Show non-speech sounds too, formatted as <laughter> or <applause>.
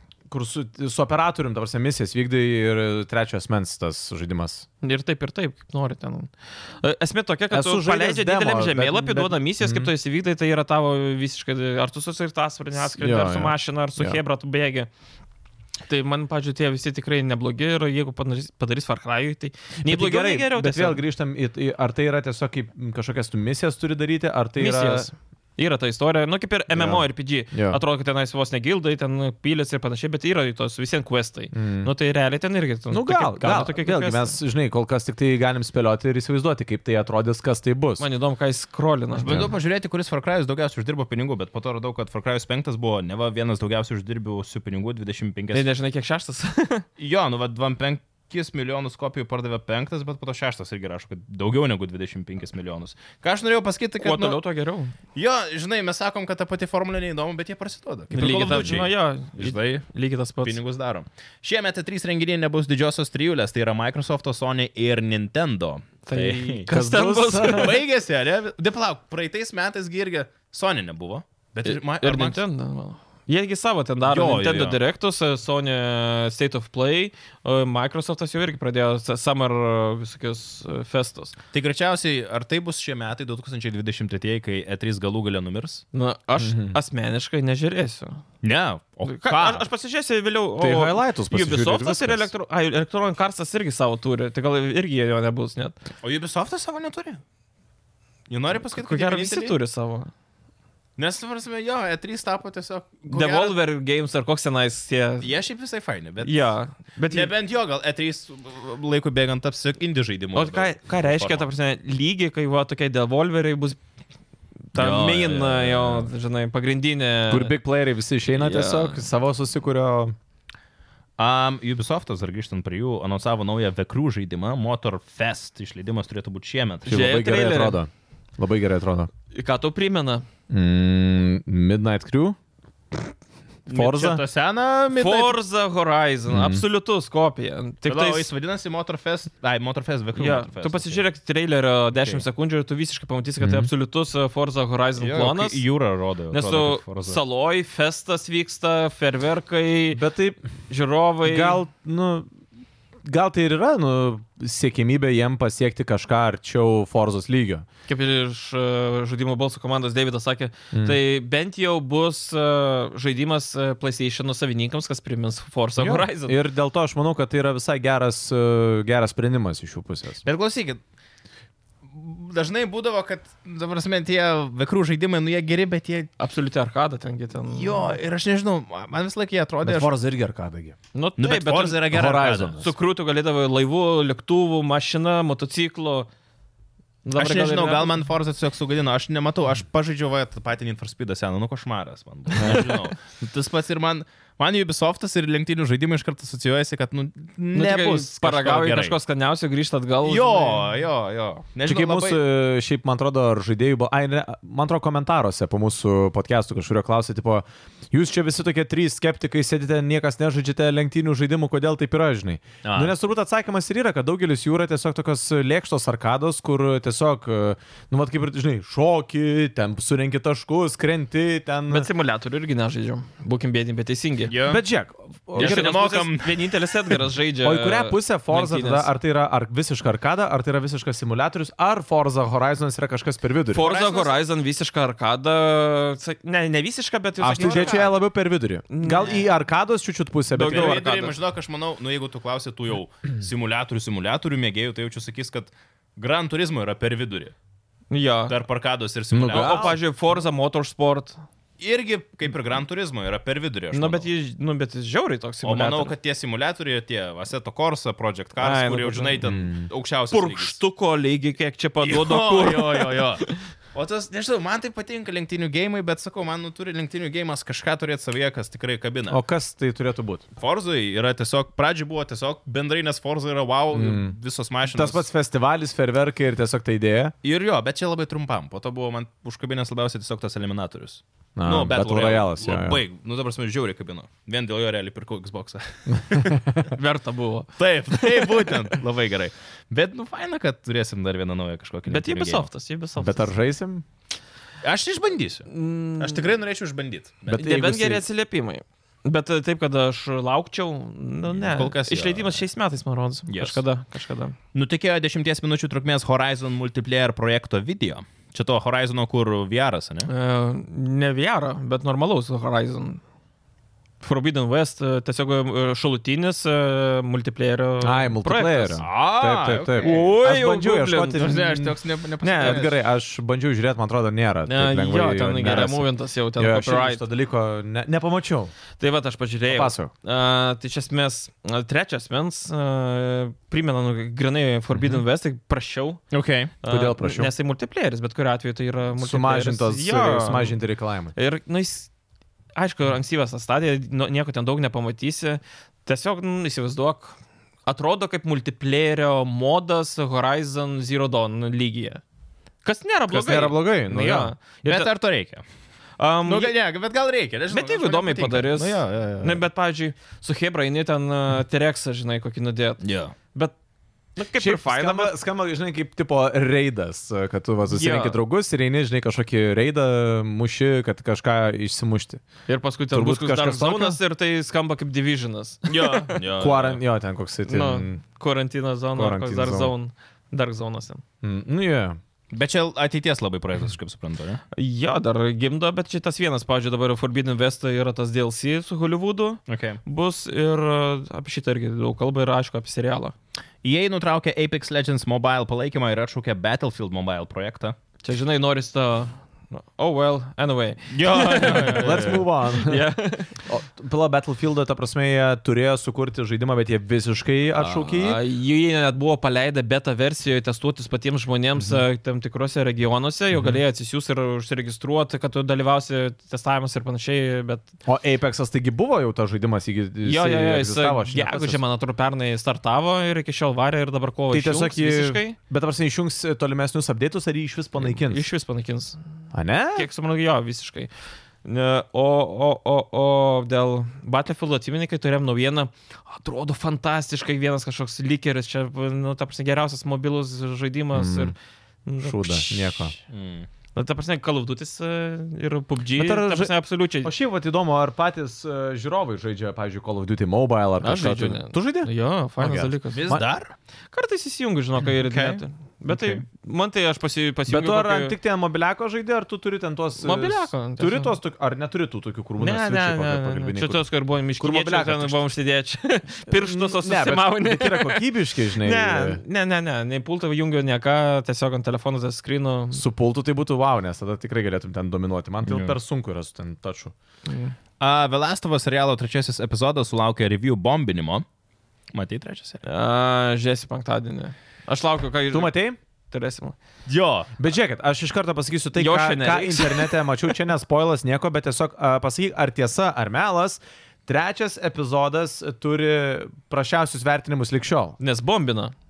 kur su, su operatorium, dabar se misijas vykdai ir trečios mens tas žaidimas. Ir taip, ir taip, kaip nori ten. E, Esmė tokia, kad Esu tu žaidęs paleidžia demo, dideliam bet- žemėlapį, bet- mhm. duoda misijas, kaip tu įsivykdai, tai yra tavo visiškai, ar tu susirtas, ar neatskridi, Jo, ar su jo. mašina, ar su Jo. hebra tu bėgi. Tai man, pažiūrėjau, tie visi tikrai neblogi ir jeigu padarys, padarys Far Cry'ui, tai nei Bet blogiau, nei geriau. Bet vėl tiesiog. grįžtam į, į, ar tai yra tiesiog kaip m, kažkokias tu misijas turi daryti, ar tai misijos. Yra ta istorija, nu kaip ir MMO Jo. RPG. Jo. Atrodo, kad tenais vos negildai, ten pilis ir panašiai, bet yra į tos visiems questai. Mm. Nu tai realiai ten irgi. yra... Nu gal, gal, tokie vėlgi mes, žinai, kol kas tik tai galim spėlioti ir įsivaizduoti, kaip tai atrodys, kas tai bus. Man įdomu, ką jis krolina. Aš bandau pažiūrėti, kuris Far Cry'us daugiausiai uždirbo pinigų, bet po to radau, kad Far Cry'us 5 buvo ne va vienas daugiausiai uždirbiausių pinigų, Tai 25. <laughs> nežinai, kiek šeštas. Jo, nu, va, 25. 5 milijonus kopijų pardavė penktas, bet po to šeštas irgi rašo, kad daugiau negu 25 milijonus. Ką aš norėjau pasakyti, Kuo kad... nu- toliau, tuo geriau. Jo, žinai, mes sakom, kad ta pati formulė neįdomu, bet jie prasiduoda. Kaip ir Call Lygiai of tas, Duty. nu, jo, Žinai, lygiai tas pats. pinigus darom. Šiemet E trys renginiai nebus didžiosios trijulės, tai yra Microsoft, Sony ir Nintendo. Tai Kas kas ten bus? bus? <laughs> Baigėsi, ar ne? Deplauk, praeitais metais gi irgi Sony nebuvo. Bet ir, ma, Ir ar Max- Nintendo. manau. Jiegi savo ten daro Jo, jo, jo, Nintendo jo. jo. Directus, e, Sony e, State of Play, e, Microsoftas jau irgi pradėjo s- Summer e, visokius e, festus. Tai greičiausiai, ar tai bus šie metai 2023, kai E3 galų gale numirs? Na, aš mhm. asmeniškai nežiūrėsiu. Ne, o Ka, ką? aš, aš pasižiūrėsiu vėliau. Tai o highlightus pasižiūri ir Ubisoftas ir viskas. elektro, ai, Electronic Artsas irgi savo turi, tai gal irgi jie jo nebus net. O Ubisoftas savo neturi? Jie nori pasakyti, Ko gero visi turi savo. Nes, suprasme, jo, E3 tapo tiesiog... ko gero- Devolver Games ar koks senais tie. Jie šiaip visai faini, bet... Ja, bet jie- Nebent jo, gal E3 laikų bėgant taps indie žaidimu. O ką, ką reiškia, ta prasme, lygiai, kai va tokie devolveriai bus ta Jo, jo, main, jo, jo, jo, jo, žinai, pagrindinė. Kur big playeriai visi išeina Jo. tiesiog, savo susikurio Um, Ubisoftas, ar grįžtant prie jų, anonsavo naują Vekrų žaidimą, Motor Fest. Išleidimas turėtų būti šiemet. Žiūrėjai labai gerai trailerį? atrodo. Labai gerai atrodo. Ką tau primena? Mm, Midnight Crew. Forza. Mhm. Šitą seną Midnight... Forza Horizon, mm. absoliutus kopija. Tik Tik tai tai... jis vadinasi Motor Fest. Ai, Motor Fest Vekrų. Ja, Motor Fest, tu pasižiūrėk trailerio 10 Okay. okay. sekundžių ir tu visiškai pamatysi, kad mm. tai Mhm. absoliutus e, Forza Horizon Jo, jo, klonas. kai Jūra rodo. Nes tu atrodo, kaip Forza. saloj, festas vyksta, ferverkai, Bet taip, žiūrovai. gal, nu, gal tai ir yra, nu, siekimybė jiem pasiekti kažką arčiau Forzos lygio. kaip ir iš e, žaidimo balsų komandos Davidas sakė, Mhm. mm. tai bent jau bus e, žaidimas e, PlayStation savininkams, kas primins Forza Jo. Horizon. Ir dėl to aš manau, kad tai yra visai geras, e, geras sprendimas iš jų pusės. Bet klausykit, dažnai būdavo, kad, dabar asmen, tie Vekrų žaidimai, nu jie geri, bet jie... Absoliuti arkada tengi ten. Jo, ir aš nežinau, man visą laiką jie atrodė... Bet Aš... Forza irgi arkadagi. Nu, Nu, taip, bet Forza yra gera. Horizon. arkada. Su krūtų galėdavo laivu, lėktuvu, mašina, Nu, motociklu. Aš nežinau, gal man Forza tiesiog sugadino, aš nematau, aš pažaidžiau va, tą patį Need for Speedą seną, nu košmaras man. buvo, <laughs> Nežinau. Tas pats ir man, man Ubisoftas ir lenktynių žaidimai iš karto asocijuojasi, kad, nu, nebus. kažko Paragauji gerai. kažko skaniausio, grįžti atgal. Jo, žinai. jo, jo. Čia kaip Nežinau, mūsų, labai... e, šiaip man atrodo, ar žaidėjų, buvo- ai, ne, man atrodo, komentaruose po mūsų podcastų kažkurio klausė, tipo, jūs čia visi tokie trys skeptikai sėdite, niekas nežaidžiate lenktynių žaidimų, kodėl taip yra, žinai. A. Nu, nes turbūt atsakymas ir yra, kad daugelis jų yra tiesiog tokios lėkštos arkados, kur tiesiog, e, nu, vat kaip ir, žinai, šoki, ten surenki taškus, krenti, ten... Bet simuliatorių irgi nežaidžiu. Būkim bėdini, bet teisingi. Jo. Bet žiūrėk, o- Nes Iš čia vienos nemokam. pusės Vienintelis Edgaras žaidžia. <laughs> O į e, kurią pusę Forza lenktynes. tada, ar tai yra ar visiška arkada, ar tai yra visiškas simulatorius, ar Forza Horizonas yra kažkas per vidurį? Forza Horizonas- Horizon visiška arkada. sak- Ne, ne visiška, bet jau Aš tai sakyčiau, žiūrėčiau ją labiau per vidurį. Gal į arkados čiūčiut pusę, bet Daugiau jau Gerai, arkada. Vidurim, žinok, aš manau, nu jeigu tu klausai tų jau simulatorių, simulatorių mėgėjų, tai jaučiu sakys, kad Gran Turismo yra per vidurį. Jo. Tarp arkados ir O, o simulatorių. pažiūrėjau, Forza Motorsport. Irgi kaip ir Gran Turismo yra per vidurį. aš Nu, manau. bet jis, nu, bet jis žiauriai toks O simuliatorius. manau, kad tie simuliatoriai, tie Aseto Corsa, Project Cars, Ai, nu, kur jau kur- žinai, ten aukščiausias. purkštuko lygiai, kiek čia paduoda duoda kur. Jo, jo, jo. O tas, nežinau, man tai patinka lenktynių gėjimai, bet sakau, man nu, turi lenktynių gėjimas kažką turėti savyje, kas tikrai kabina. O kas tai turėtų būti? Forzai yra tiesiog, pradžioje buvo tiesiog bendrai, nes Forza yra wow, mm. visos mašinos. Tas pats festivalis, ferverkai ir tiesiog ta idėja. Ir jo, bet čia labai trumpam. Po to buvo man užkabinęs labiausiai tiesiog tas eliminatorius. Nu, Na, Battle Royale'as, jo, jo. Baig, nu dabar mes žiauriai kabino. Vien dėl jo realiai pirkau Xbox. Verta buvo. <laughs> taip, taip, Tai būtent. Labai gerai. Bet, nu, faina, kad turėsim dar vieną naują kažkokį. Bet lenktynių Ubisoftas, Ubisoftas. Bet ar žaisim? gėjimą. Aš išbandysiu. Aš tikrai norėčiau išbandyti. Bet jeigu Nebent geri jisai- atsiliepimai. Bet e, taip, kad aš laukčiau, nu ne. Kol kas jo. Išleidimas šiais metais, man rodos. Yes. Kažkada, kažkada. Nutikėjo 10 minučių trukmės Horizon multiplayer projekto video. Čia to Horizono, kur Vieras, ne? E, ne VR, bet normalaus Horizon. Forbidden West e, tiesiog e, šalutinis e, multiplayerio. Ai, multiplayerio. projektas. Taip, taip, taip. Oi, Aš jau bandžiau googlint. ieškoti. Mm. Ne, aš toks ne, Ne, Bet gerai, aš bandžiau žiūrėti, man atrodo, nėra. Ne, jo, ten gerai movintas jau, ten Ten jo, aš irgi copyright. šito dalyko ne, nepamačiau. Tai va, aš pažiūrėjau. Papasakok. A, tai iš esmės, a, trečias mens, a, primena, nu, grinai Forbidden mhm. West, tai prašiau. Okay. a, Kodėl prašiau? Nes tai multiplayeris, bet kuriu atveju tai yra multiplayeris. Sumažintos, Jo. sumažinti reikalavimai. Ir, na, jis, aišku, ankstyvas tas stadija, nu, nieko ten daug nepamatysi. Tiesiog, nu, įsivaizduok, atrodo kaip multiplayerio modas Horizon Zero Dawn lygyje. Kas nėra blogai. Kas nėra blogai, nu jo. jo. Ir Bet ta- ar to reikia? am, Nu, ne, bet gal reikia. Nežinau, Bet jeigu žmonėm įdomiai patinka. padarys. Nu, jo, jo, jo. Ne, bet, pavyzdžiui, su Hebra eini ten uh, Tereksą, žinai, kokį nudėt. Jo. Bet, na, kaip ir faina, skamba, skamba, žinai, kaip tipo reidas, kad tu va, susirinkai Jo. draugus ir eini, žinai, kažkokį reidą muši, kad kažką išsimušti. Ir paskui ten Turbūt bus kažkoks Dark kažkas tokio? Zonas ir tai skamba kaip Divisionas. Jo, <laughs> jo. Kuaran, jo, ten koks tai. Nu, ten- karantino zona, ar koks Quarantine Dark zone. Zone. Dark Zonas. ten. Mm, Nu, jie. Yeah. Bet čia ateities labai projektas, aš kaip suprantu, ne? Jo, dar gimdo, bet šitas vienas, pavyzdžiui, dabar Forbidden West yra tas DLC su Hollywoodu. Okay. Bus ir uh, apie šitą irgi daug kalba ir aišku apie serialą. Jei nutraukė Apex Legends mobile palaikymą ir atšaukė Battlefield mobile projektą. Čia, žinai, noris tą... Oh well, anyway. Jo, <laughs> Let's move <laughs> on. Yeah. O, Pila Battlefield, ta prasme, jie turėjo sukurti žaidimą, bet jie visiškai atšaukė jį. A, Jų jie net buvo paleidę beta versijoje testuotis patiems žmonėms mhm. tam tikrose regionuose, jo galėjo atsisiųsti ir užsiregistruoti, kad tu dalyvausi testavimuose ir panašiai, bet... O Apexas taigi buvo jau tas žaidimas, jis, Jo, jo, jo, jis egzistavo, aš nepasis- gegužė, man atrodo, pernai startavo ir iki šiol varė ir dabar kovo. Tai tiesiog jį... visiškai. Bet ar jis išjungs tolimesnius update'us ar jį iš vis panaikins? Iš vis panaikins. A ne? Kiek suprantu, jo, visiškai. Ne, O, o, o, o dėl Battlefield atimininkai turėjom naujieną, atrodo fantastiškai, vienas kažkoks likeris, čia, nu, ta prasme, geriausias mobilus žaidimas Mm. mm. ir... nu, Šūda, pš. nieko. Hmm. Na, ta prasme, kalaudutis ir PUBG. Bet ar Ta prasme, absoliučiai. O šiaip, va, įdomu, ar patys uh, žiūrovai žaidžia, pavyzdžiui, Call of Duty Mobile ar Aš kažką. žaidžiu, tu- ne. Tu žaidži? Jo, fainas Okay. dalykas. Vis Man, dar? kartais įsijungiu, žinok, ir Okay. okay. net. Bet tai, man tai aš pasi, pasijungiu. Bet tu ar kokį- tik ten mobiliako žaidži, ar tu turi ten tuos... e, Mobiliako, s- Turi tiesa. tuos, tok- ar neturi tų tokių Ne, krūmų? ne, ne, ne, ne. Čia tos, kur buvo Kur miškų mobiliakas mobiliakas, ten tuščias. buvom <laughs> užsidėti. <laughs> Pirštus susimauni. Bet, bet yra kokybiški, žinai. <laughs> Ne, ne, ne, ne, nei pulto jungiu, ne ką, tiesiog ant telefono zaskrinu. Su pultu tai būtų wow, nes tada tikrai galėtum ten dominuoti. Man tai per sunku yra su ten tačiu. Uh, Velastovas serialo trečiasis epizodas sulaukė review bombinimo. Matai trečias? Žiūrėsiu penktadienį. Aš laukiu, ką Tu matei? turėsim. Jo. Bet žiūrėkit, aš iš karto pasakysiu tai, Jo ką, šiandien ką reiks. internete mačiau, čia nespoilas nieko, bet tiesiog a, pasakyk, ar tiesa, ar melas. Trečias epizodas turi prašiausius vertinimus likščiol. Nes bombina.